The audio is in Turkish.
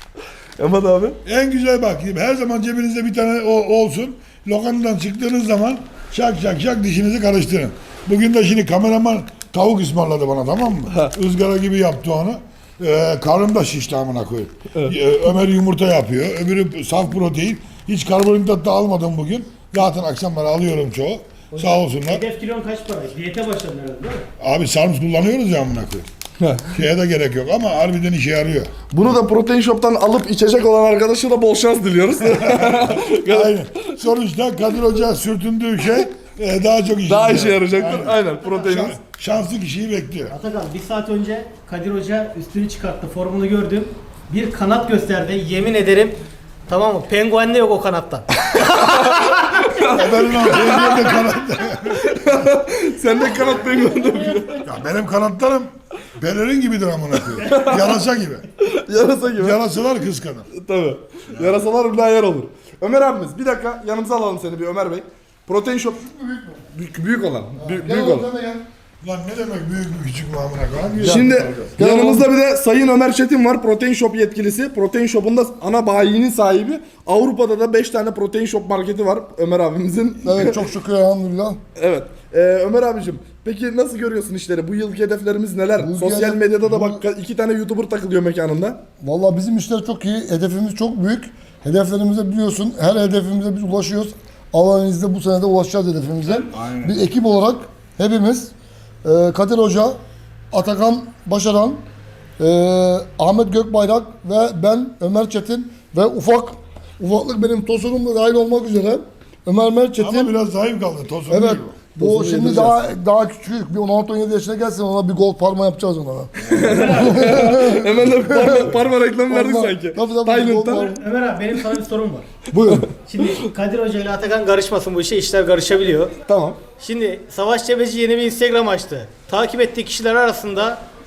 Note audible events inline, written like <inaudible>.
Emad abi. en güzel bak her zaman cebinizde bir tane o olsun. Lokantadan çıktığınız zaman şak şak şak dişinizi karıştırın. Bugün de şimdi kameraman tavuk ısmarladı bana tamam mı? Izgara gibi yaptı onu. Ee, karnım da şişti amına koyayım. Ee, Ömer yumurta yapıyor. Öbürü saf protein. Hiç karbonhidrat da almadım bugün. Zaten akşamları alıyorum çoğu. Sağ olsunlar. Hedef kilon kaç para? Diyete başladın herhalde değil mi? Abi sarımsak kullanıyoruz ya amına koyayım. Şeye de gerek yok ama harbiden işe yarıyor. Bunu da Protein Shop'tan alıp içecek olan arkadaşa da bol şans diliyoruz. <laughs> Aynen. Sonuçta Kadir Hoca sürtündüğü şey e, daha çok işe Daha işe yarayacaktır. Aynen. Aynen proteinimiz. Şan- şanslı kişiyi bekliyor. Atakan bir saat önce Kadir Hoca üstünü çıkarttı. Formunu gördüm. Bir kanat gösterdi. Yemin ederim Tamam mı? Penguen de yok o kanatta. Haberin olsun. Benim de kanat. Sen de kanat penguen Ya benim kanatlarım pelerin gibidir amına koyayım. Yarasa gibi. <laughs> Yarasa gibi. Yarasalar kıskanır. Tabii. Yarasalar bile yer olur. Ömer abimiz bir dakika yanımıza alalım seni bir Ömer Bey. Protein Shop büyük, büyük olan. Büyük, büyük olan. Lan ne demek büyük mü küçük mü amına koyayım? Şimdi ya? yanımızda bir de Sayın Ömer Çetin var. Protein Shop yetkilisi. Protein Shop'un da ana bayinin sahibi. Avrupa'da da 5 tane Protein Shop marketi var Ömer abimizin. Evet <laughs> çok şükür elhamdülillah. Evet. Ee, Ömer abicim peki nasıl görüyorsun işleri? Bu yılki hedeflerimiz neler? Bu Sosyal hedef- medyada da bu- bak iki tane YouTuber takılıyor mekanında. Vallahi bizim işler çok iyi. Hedefimiz çok büyük. Hedeflerimize biliyorsun her hedefimize biz ulaşıyoruz. Allah'ın izniyle bu sene de ulaşacağız hedefimize. Bir ekip olarak hepimiz e, Kadir Hoca, Atakan Başaran, e, Ahmet Gökbayrak ve ben Ömer Çetin ve ufak ufaklık benim tosunum da dahil olmak üzere Ömer Mer Çetin. Ama biraz zayıf kaldı. Tosun Evet. değil. Bu Tozunu şimdi yedireceğiz. daha daha küçük bir 16-17 yaşına gelsin ona bir gol parma yapacağız ona. <laughs> Hemen de parma, parma reklamı verdik Parma. sanki. Tabii, tabii, Tayland'dan. doğru. Ömer abi benim sana bir sorum var. Buyurun. Şimdi Kadir Hoca ile Atakan karışmasın bu işe. işler karışabiliyor. Tamam. Şimdi Savaş Cebeci yeni bir Instagram açtı. Takip ettiği kişiler arasında